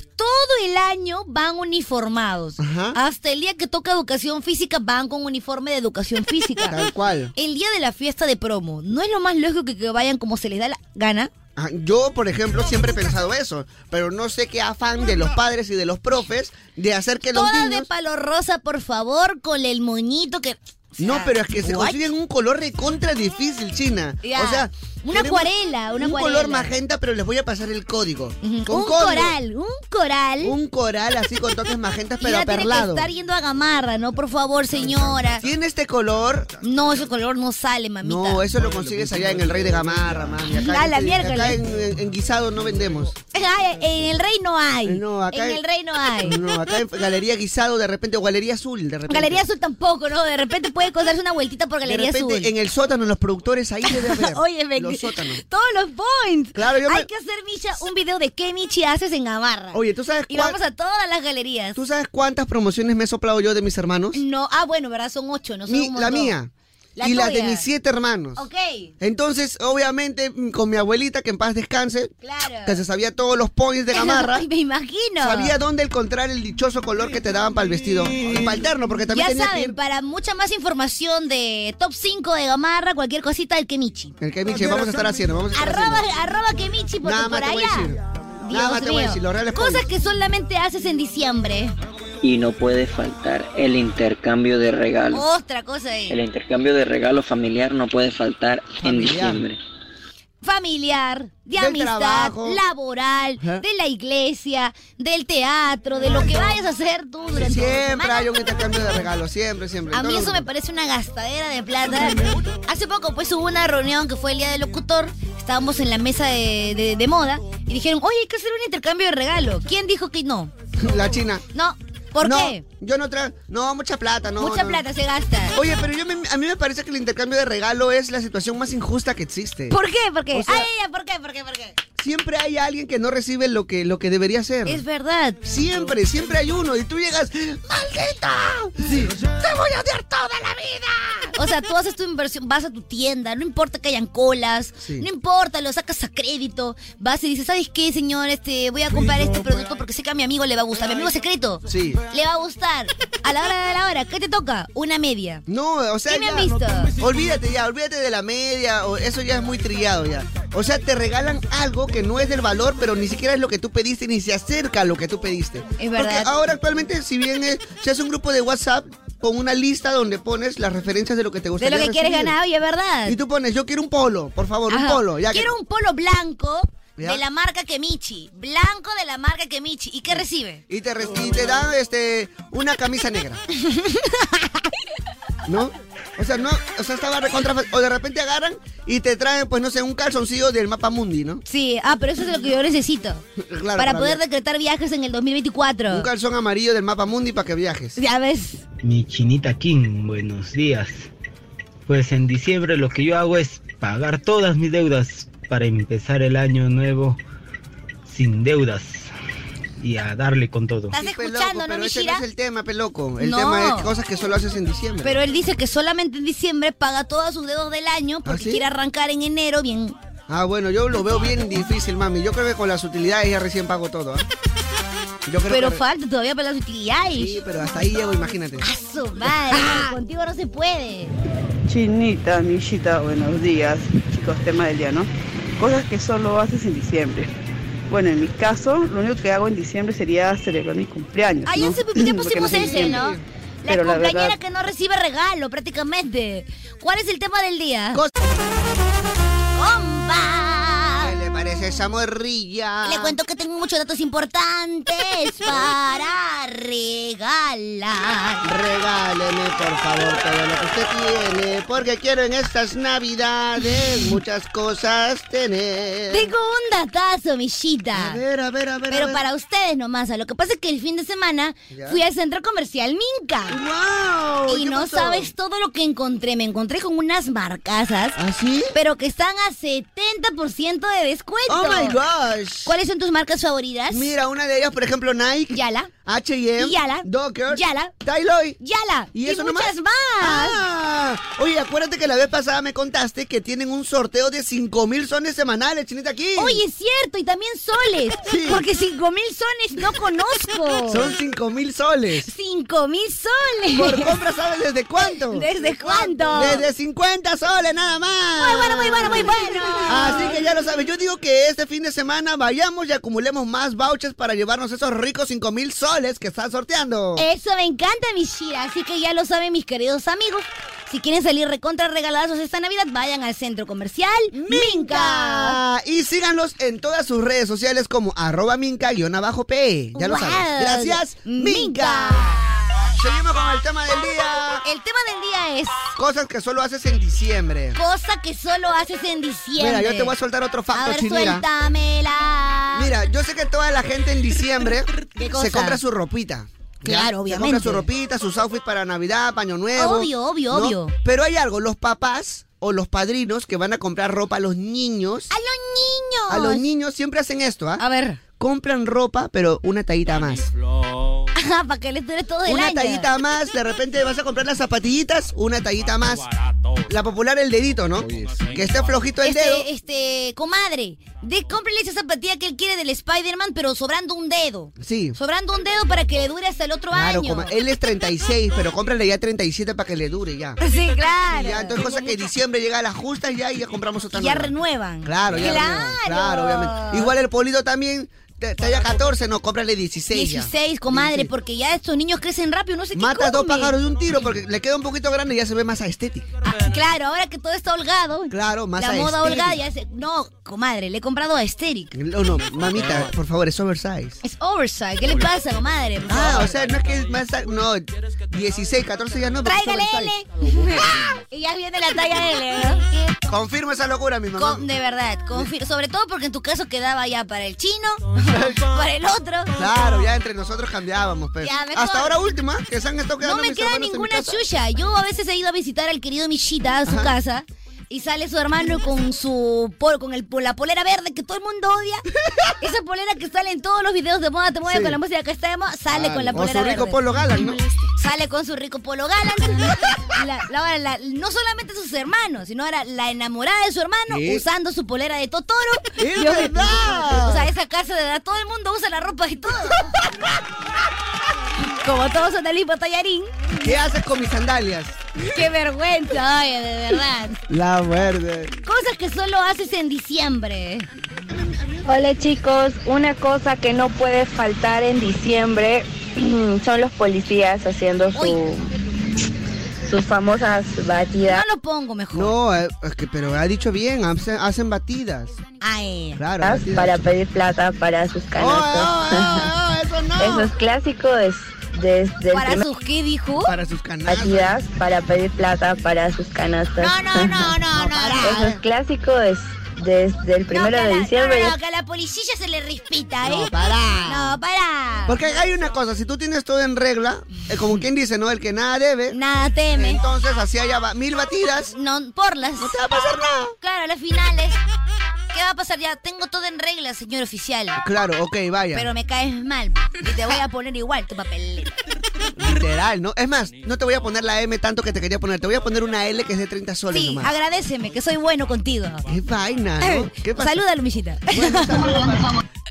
Todo el año van uniformados. Hasta el día que toca educación física van con uniforme de educación física. Tal cual. El día de la fiesta de promo, ¿no es lo más lógico que, que vayan como se les da la gana? Ah, Yo, por ejemplo, siempre he pensado eso, pero no sé qué afán de los padres y de los profes de hacer que los Todas de niños... palo rosa, por favor, con el moñito que... No, pero es que se ¿What? consiguen un color de contra difícil, China. Ya. O sea, Una queremos acuarela, una un acuarela. color magenta, pero les voy a pasar el código. Con un código. coral, un coral. Un coral así con toques magentas, Y pero ya tiene que perlado. estar yendo a Gamarra, ¿no? Por favor, señora. ¿Tiene este color? No, ese color no sale, mamita. No, eso lo consigues allá en el Rey de Gamarra, mami. Acá, A la en- miércoles. acá en, en- en guisado no vendemos. Ay, en el rey no hay. No, acá en el rey no hay. No, acá en Galería Guisado de repente, o Galería Azul de repente. Galería Azul tampoco, ¿no? De repente puede darse una vueltita por Galería de repente, Azul. en el sótano, los productores ahí debe haber. Oye, me- Los sótanos. Todos los points. Claro, yo me- Hay que hacer, Misha, un video de qué Michi haces en Gamarra. Oye, ¿tú sabes Y cuál- vamos a todas las galerías. ¿Tú sabes cuántas promociones me he soplado yo de mis hermanos? No, ah, bueno, ¿verdad? Son ocho, no son Mi- un la montón. mía. La y las de tuya. mis siete hermanos. Ok, Entonces, obviamente, mm, con mi abuelita, que en paz descanse, claro. que se sabía todos los points de Gamarra, Ay, me imagino. sabía dónde encontrar el dichoso color que te daban para el vestido. Y para el terno, porque también Ya tenía saben, para mucha más información de top 5 de Gamarra, cualquier cosita del Kemichi. que ir. El que Miche, vamos a estar haciendo, vamos a estar Arroba, haciendo. arroba Kemichi porque Nada más por te voy a allá. decir. Dios Nada más te voy a mío. decir, los reales Cosas points. que solamente haces en diciembre. Y no puede faltar el intercambio de regalos. Otra cosa es. El intercambio de regalo familiar no puede faltar en diciembre. Familiar. de Del amistad trabajo. laboral, Ajá. de la iglesia, del teatro, de lo que vayas a hacer tú durante la Siempre semana. hay un intercambio de regalos, siempre, siempre. A mí Todo eso lo- me parece una gastadera de plata. Hace poco pues hubo una reunión que fue el día del locutor. Estábamos en la mesa de, de- de moda y dijeron, oye, hay que hacer un intercambio de regalo. ¿Quién dijo que no? La China. No, ¿por No, qué? Yo no traigo. No, mucha plata, no. Mucha no. plata se gasta. Oye, pero yo me- a mí me parece que el intercambio de regalo es la situación más injusta que existe. ¿Por qué? ¿Por qué? O sea- Ay, ay, ay, ¿por qué? ¿Por qué? ¿Por qué? Siempre hay alguien que no recibe lo que, lo que debería ser. Es verdad. Siempre, siempre hay uno. Y tú llegas, ¡maldita! ¡Te voy a odiar toda la vida! O sea, tú haces tu inversión, vas a tu tienda, no importa que hayan colas, Sí. no importa, lo sacas a crédito, vas y dices, ¿sabes qué, señor? Este, voy a comprar este producto porque sé que a mi amigo le va a gustar, mi amigo secreto. Sí. Le va a gustar. A la hora de la hora, ¿qué te toca? Una media. No, o sea, ¿Qué me ya- han visto? Olvídate ya, olvídate de la media, o- eso ya es muy trillado ya. O sea, te regalan algo que no es del valor, pero ni siquiera es lo que tú pediste, ni se acerca a lo que tú pediste. Es verdad. Porque ahora actualmente, si bien es, se hace un grupo de WhatsApp con una lista donde pones las referencias de lo que te gusta. De lo que quieres ganar, oye, es verdad. Y tú pones, yo quiero un polo, por favor, un Ajá. polo. Ya que- Quiero un polo blanco Ya. de la marca Kemichi. Blanco de la marca Kemichi. ¿Y qué recibe? Y te, re- y te dan este, una camisa negra. ¿No? O sea, no, o sea, estaba recontra... O de repente agarran y te traen, pues no sé, un calzoncillo del mapa mundi, ¿no? Sí, ah, pero eso es lo que yo necesito. Claro, para para poder viajar. decretar viajes en el 2024. Un calzón amarillo del mapa mundi para que viajes. Ya ves. Mi chinita King, buenos días. Pues en diciembre lo que yo hago es pagar todas mis deudas para empezar el año nuevo sin deudas y a darle con todo. Estás Peloco, escuchando, ¿no, pues, pero ese no Mishira? es el tema, peloco. El No. tema es cosas que solo haces en diciembre. Pero él dice que solamente en diciembre paga todos sus dedos del año porque sí? quiere arrancar en enero bien. Ah, bueno, yo lo veo bien difícil, mami. Yo creo que con las utilidades ya recién pago todo, ¿ah? Yo creo Pero que... falta todavía para las utilidades. Sí, pero hasta ahí llego, imagínate. ¡A su madre! Contigo no se puede. Chinita, Michita, buenos días. Chicos, tema del día, ¿no? Cosas que solo haces en diciembre. Bueno, en mi caso, lo único que hago en diciembre sería celebrar mi cumpleaños. Ahí ¿no? hace poquito Porque pues, pusimos no es en ese, ¿no? diciembre. La Pero la compañera verdad- que no recibe regalo, prácticamente. ¿Cuál es el tema del día? ¡Compa! ¿Qué le parece esa morrilla? Le cuento que tengo muchos datos importantes para regalar. Regáleme, por favor, todo lo que usted tiene, porque quiero en estas navidades muchas cosas tener. Tengo un datazo, Michita. A ver, a ver, a ver. Pero para ustedes nomás. Lo que pasa es que el fin de semana Ya. fui al centro comercial Minca. ¡Wow! Y ¿Qué no pasó? sabes todo lo que encontré. Me encontré con unas marcasas. ¿Ah, sí? Pero que están a 70% de descuento. ¡Oh, my gosh! ¿Cuáles son tus marcas favoritas? Mira, una de ellas, por ejemplo, Nike, Yala. H&M, Yala. Docker, Yala. Tyloy. Yala. ¿Y eso nomás? muchas más. Ah, oye, acuérdate que la vez pasada me contaste que tienen un sorteo de 5 mil sones semanales, chinita aquí. Oye, es cierto, y también soles. Sí. Porque 5 mil soles no conozco. Son 5 mil soles. 5 mil soles. Por compra, ¿sabes desde cuánto? ¿Desde cuándo? Desde 50 soles nada más. Muy bueno, muy bueno, muy bueno. Así que ya lo sabes, yo digo que este fin de semana vayamos y acumulemos más vouchers para llevarnos esos ricos 5 mil soles que están sorteando. Eso me encanta, mi Shira. Así que ya lo saben mis queridos amigos. Si quieren salir recontra regalazos esta Navidad, vayan al centro comercial Minca. Ah, Y síganlos en todas sus redes sociales como arroba minca-p. Ya lo Wow. sabes. Gracias, Minca. Seguimos con el tema del día. El tema del día es Cosas que solo haces en diciembre. cosa que solo haces en diciembre. Mira, yo te voy a soltar otro A facto, ver, chinita. suéltamela. Mira, yo sé que toda la gente en diciembre ¿Qué se cosa? compra su ropita. ¿ya? Claro, obviamente. Se compra su ropita, sus outfits para Navidad, paño nuevo. Obvio, obvio, obvio. Pero hay algo, los papás o los padrinos que van a comprar ropa a los niños. A los niños. A los niños siempre hacen esto, ¿ah? A ver. Compran ropa, pero una tallita más. Ajá, para que les dure todo el Una año. tallita más, de repente vas a comprar las zapatillitas, una tallita más. La popular el dedito, ¿no? Que esté flojito el dedo. Este, este, comadre, de, cómprele esa zapatilla que él quiere del Spider-Man, pero sobrando un dedo. Sí. Sobrando un dedo para que le dure hasta el otro Claro, año. coma- él es 36, pero cómprale ya 37 para que le dure ya. Sí, Y claro. ya, entonces cosa que diciembre llega a las justas ya y ya compramos otra Y ya nueva. renuevan. Claro, ya Claro. renuevan, Claro, obviamente. Igual el polito también te- talla 14, no, cómprale 16. ya. 16, comadre, porque ya estos niños crecen rápido, no sé qué Matas dos comen. pájaros de un tiro porque le queda un poquito grande y ya se ve más estético. Claro, ahora que todo está holgado. Claro, más La moda aesthetic. holgada ya se... No, comadre, le he comprado a Esteric. No, no, mamita, por favor, es oversize. Es oversize. ¿Qué le pasa, comadre? Por Ah, favor. o sea, no es que es más. No, 16, 14 ya no. porque es Tráigale oversize. L. y ya viene la talla L, ¿no? Confirmo esa locura, mi mamá. Con- de verdad, confir- sobre todo porque en tu caso quedaba ya para el chino, para el otro. Claro, ya entre nosotros cambiábamos, pero. Ya, mejor. Hasta ahora última, que se han estado No quedando me mis queda hermanos en mi ninguna casa. chucha. Yo a veces he ido a visitar al querido Michita a su casa y sale su hermano con su pol- con el, con la polera verde que todo el mundo odia. Esa polera que sale en todos los videos de moda, te mueve Sí. con la música que está de moda, sale Ah, con la o polera su rico verde. polo Galán, ¿no? Sale con su rico polo galán. La- la- la- no solamente sus hermanos, sino ahora la enamorada de su hermano ¿Qué? usando su polera de Totoro. ¡Es verdad! O sea, esa casa de edad, todo el mundo usa la ropa y todo. Como todos son del mismo tallarín. ¿Qué haces con mis sandalias? ¡Qué vergüenza! Oye, de verdad. La verde. Cosas que solo haces en diciembre. Hola Eh, chicos, una cosa que no puede faltar en diciembre son los policías haciendo su, sus famosas batidas. No lo pongo mejor. No, eh, es que, pero ha dicho bien, hace- hacen batidas. Ay. Claro. Ah, Oh, Para pedir plata para Oh, sus canastas. eso Eso es clásico des- des- del ¿Para tema sus qué dijo? Para sus canastas. batidas para pedir plata para sus canastas. No, no, no, no, Eso es clásico des- desde el primero de diciembre. No, no, que a la policía se le rispita, ¿eh? No, pará. No, pará. Porque hay una cosa, si tú tienes todo en regla, eh, como quien dice, ¿no? El que nada debe. Nada teme. Entonces, así allá va. Mil batidas. No, por las. No Eh. te va a pasar nada. Claro, las finales. ¿Qué va a pasar ya? Tengo todo en regla, señor oficial. Claro, ok, vaya. Pero me caes mal. Y te voy a poner igual tu papel. Literal, ¿no? Es más, no te voy a poner la M tanto que te quería poner. Te voy a poner una L que es de 30 soles Sí, nomás. agradeceme que soy bueno contigo. Qué vaina, ¿no? ¿Qué pasa? Salúdalo, mijita.